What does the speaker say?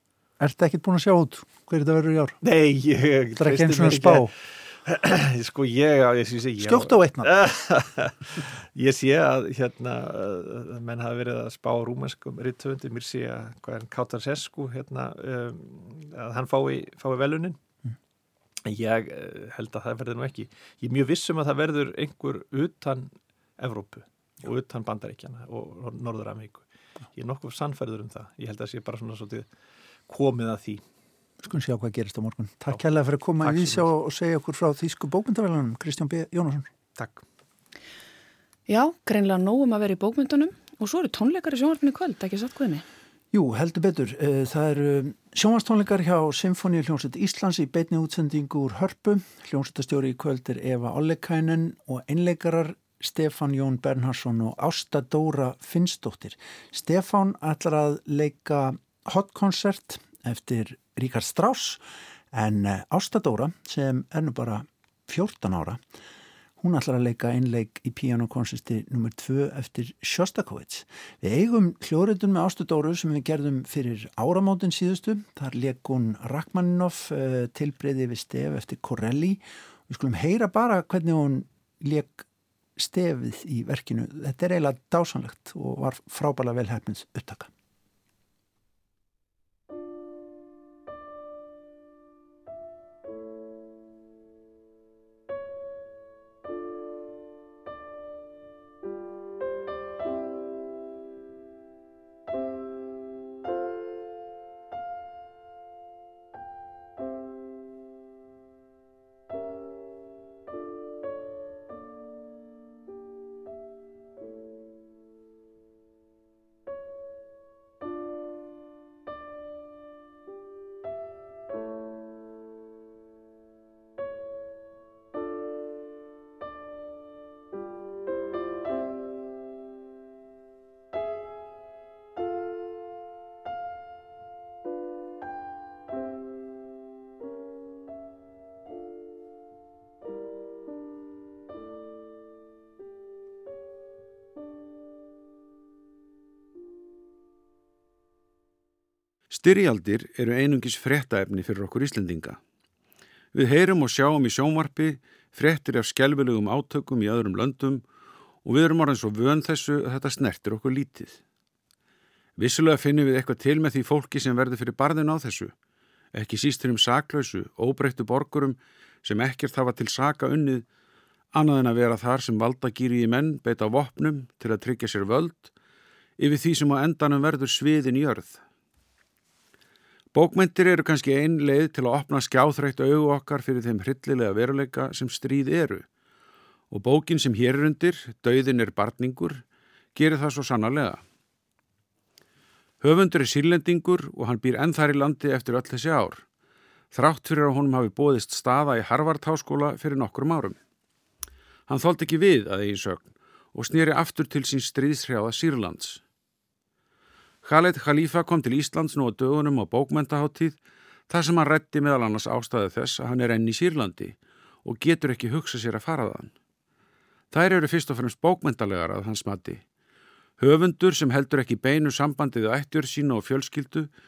Er þetta ekkit búin að sjá út hver þetta verður í ár? Nei, ég, sko ég, ég, ég skjótt á eitna ég sé að hérna menn hafa verið að spá rúmenskum rittöfundi, mér sé að hvað er Kautar Sesku hérna um, að hann fái, fái velunin mm. ég eh, held að það verður nú ekki. Ég er mjög vissum að það verður einhver utan Evrópu og utan Bandaríkjana og Norður-Ameríku. Ég er nokkuð sannferður um það. Ég held að það sé bara svona svolítið komið að því Skulum sjá hvað gerist á morgun. Takk kærlega fyrir að koma í vísjá og segja okkur frá Þýsku bókmyndavelunum. Kristján B. Jónasson. Takk. Já, greinlega nógum að vera í bókmyndunum og svo eru tónleikar í sjónvarpinu kvöld, ekki satt guðinni? Jú, heldur betur. Eh, það eru sjónvarstónleikar hjá Symfóni hljómsveit Íslands í beitni útsendingu úr Hörpu. Hljómsveitastjóri í kvöld er Eva Ollekainen og einleikarar Stefan Jón Bernhardsson og Ásta Dóra Finnsdóttir. Stefan ætlar að leika hotkoncert eftir Ríkard Strauss en eh, Ástadóra sem er nú bara 14 ára hún ætlar að leika einleik í pianokonsisti nr. 2 eftir Sjostakovits. Við eigum hljóriðun með Ástadóru sem við gerðum fyrir áramótin síðustu. Þar leik hún Rachmaninoff eh, tilbreyði við stef eftir Corelli. Við skulum heyra bara hvernig hún leik stefið í verkinu. Þetta er eiginlega dásanlegt og var frábæla velhæfnins upptaka. Styrjaldir eru einungis frettaefni fyrir okkur Íslendinga. Við heyrum og sjáum í sjónvarpi frettir af skjálfilegum átökum í öðrum löndum og við erum orðin svo vön þessu að þetta snertir okkur lítið. Vissulega finnum við eitthvað til með því fólki sem verður fyrir barðin á þessu, ekki sístur um saklausu, óbreyttu borgurum sem ekkert hafa til saka unnið, annað en að vera þar sem valdagýri í menn beita vopnum til að tryggja sér völd, yfir því sem á endanum verður sviðin í örð. Bókmyndir eru kannski ein leið til að opna skjáþrætt auðu okkar fyrir þeim hryllilega veruleika sem stríð eru og bókin sem hér er undir, Dauðin er barningur, gerir það svo sannarlega. Höfundur er sílendingur og hann býr ennþar í landi eftir öll þessi ár, þrátt fyrir að honum hafi bóðist staða í Harvard-háskóla fyrir nokkrum árum. Hann þólt ekki við að eigin sögn og snýri aftur til sín stríðshrjáða Sýrlands. Khaled Khalifa kom til Íslands nú á dögunum á bókmentaháttíð þar sem hann rétti meðal annars ástæði þess að hann er enn í Sýrlandi og getur ekki hugsa sér að fara þann. Þær eru fyrst og fremst bókmentalegar að hans mati. Höfundur sem heldur ekki beinu sambandið að ættjör sína og fjölskyldu